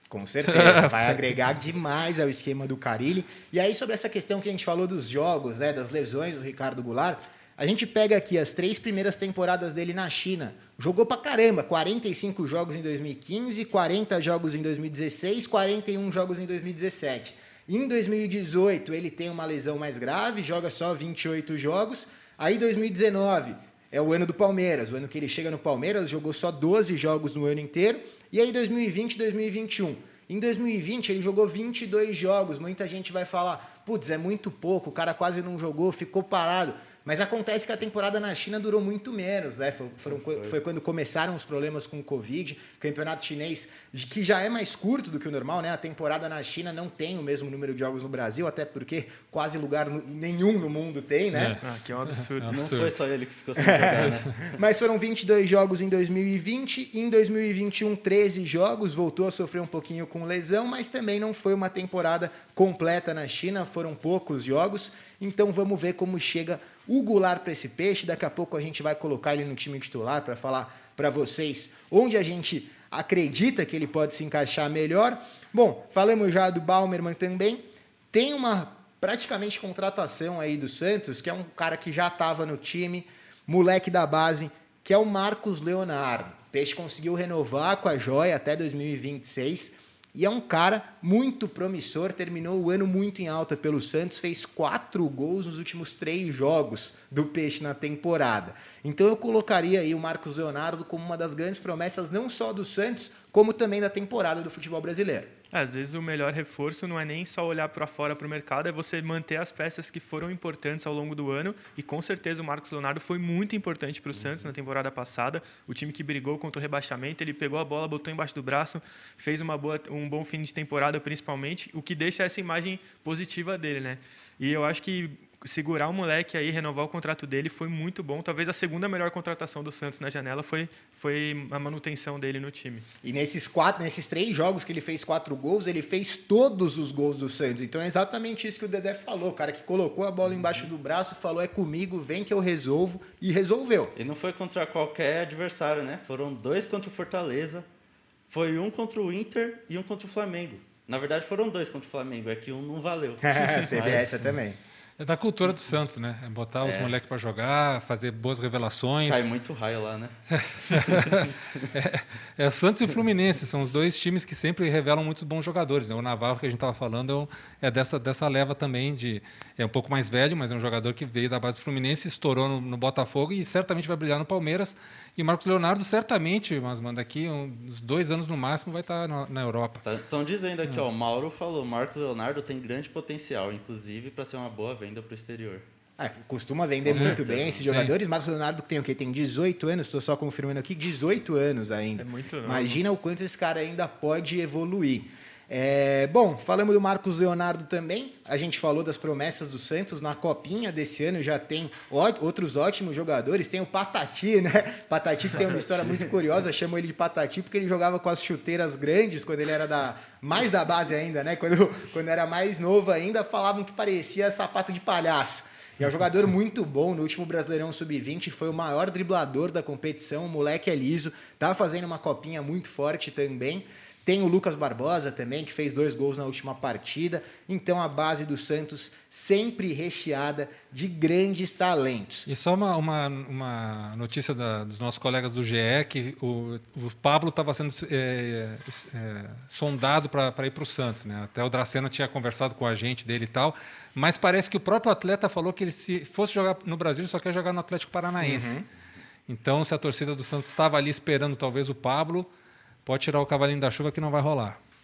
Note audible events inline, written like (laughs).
Com certeza, vai (laughs) agregar demais ao esquema do Carilli. E aí, sobre essa questão que a gente falou dos jogos, né, das lesões do Ricardo Goulart, a gente pega aqui as três primeiras temporadas dele na China. Jogou pra caramba, 45 jogos em 2015, 40 jogos em 2016, 41 jogos em 2017. Em 2018, ele tem uma lesão mais grave, joga só 28 jogos. Aí, 2019, é o ano do Palmeiras, o ano que ele chega no Palmeiras, jogou só 12 jogos no ano inteiro. E aí 2020, 2021. Em 2020 ele jogou 22 jogos. Muita gente vai falar, putz, é muito pouco, o cara quase não jogou, ficou parado. Mas acontece que a temporada na China durou muito menos, né? Foi, foram, foi quando começaram os problemas com o Covid. O campeonato chinês, que já é mais curto do que o normal, né? A temporada na China não tem o mesmo número de jogos no Brasil, até porque quase lugar no- nenhum no mundo tem, né? Ah, que é um absurdo. É. Não Absurdo. foi só ele que ficou sem jogar, né? (laughs) Mas foram 22 jogos em 2020, em 2021 13 jogos, voltou a sofrer um pouquinho com lesão, mas também não foi uma temporada completa na China, foram poucos jogos. Então vamos ver como chega o Goulart para esse peixe. Daqui a pouco a gente vai colocar ele no time titular para falar para vocês onde a gente acredita que ele pode se encaixar melhor. Bom, falamos já do Balmerman também. Tem uma praticamente contratação aí do Santos, que é um cara que já estava no time, moleque da base, que é o Marcos Leonardo. O Peixe conseguiu renovar com a joia até 2026 e é um cara muito promissor, terminou o ano muito em alta pelo Santos, fez quatro gols nos últimos três jogos do Peixe na temporada. Então eu colocaria aí o Marcos Leonardo como uma das grandes promessas, não só do Santos, como também da temporada do futebol brasileiro. Às vezes o melhor reforço não é nem só olhar para fora para o mercado, é você manter as peças que foram importantes ao longo do ano. E com certeza o Marcos Leonardo foi muito importante para o Santos na temporada passada. O time que brigou contra o rebaixamento, ele pegou a bola, botou embaixo do braço, fez uma boa, um bom fim de temporada principalmente, o que deixa essa imagem positiva dele, né? E eu acho que segurar o moleque aí, renovar o contrato dele foi muito bom. Talvez a segunda melhor contratação do Santos na janela foi, foi a manutenção dele no time. E nesses quatro, nesses três jogos que ele fez quatro gols, ele fez todos os gols do Santos. Então é exatamente isso que o Dedé falou. O cara que colocou a bola embaixo do braço, falou: é comigo, vem que eu resolvo. E resolveu. E não foi contra qualquer adversário, né? Foram dois contra o Fortaleza, foi um contra o Inter e um contra o Flamengo. Na verdade, foram dois contra o Flamengo, é que um não valeu. (laughs) Teve Mas- essa também. É da cultura do Santos, né? É botar os É. moleques para jogar, fazer boas revelações. Cai muito raio lá, né? (laughs) É, o Santos e o Fluminense são os dois times que sempre revelam muitos bons jogadores. Né? O Navarro que a gente estava falando é é dessa, dessa leva também de é um pouco mais velho, mas é um jogador que veio da base do Fluminense, estourou no, no Botafogo e certamente vai brilhar no Palmeiras. E o Marcos Leonardo certamente, mas manda aqui uns dois anos no máximo vai estar na, na Europa. Estão dizendo aqui, ó, o Mauro falou, Marcos Leonardo tem grande potencial, inclusive para ser uma boa venda para o exterior. Ah, costuma vender Com muito certeza. bem esses Sim. jogadores. Marcos Leonardo tem o quê? Tem 18 anos, estou só confirmando aqui, 18 anos ainda. É muito novo. Imagina o quanto esse cara ainda pode evoluir. É, bom, falamos do Marcos Leonardo também. A gente falou das promessas do Santos na copinha desse ano. Já tem ó- outros ótimos jogadores. Tem o Patati, né? Patati tem uma história muito (laughs) curiosa. Chamam ele de Patati porque ele jogava com as chuteiras grandes quando ele era da mais da base ainda, né? Quando, quando era mais novo ainda, falavam que parecia sapato de palhaço. E é um jogador muito bom. No último Brasileirão Sub-20 foi o maior driblador da competição. O moleque é liso, tá fazendo uma copinha muito forte também. Tem o Lucas Barbosa também, que fez dois gols na última partida. Então a base do Santos sempre recheada de grandes talentos. E só uma, uma, uma notícia da, dos nossos colegas do GE, que o, o Pablo estava sendo é, é, sondado para ir para o Santos. Né? Até o Dracena tinha conversado com a gente dele e tal. Mas parece que o próprio atleta falou que ele, se fosse jogar no Brasil, ele só quer jogar no Atlético Paranaense. Uhum. Então, se a torcida do Santos estava ali esperando talvez o Pablo, pode tirar o cavalinho da chuva que não vai rolar.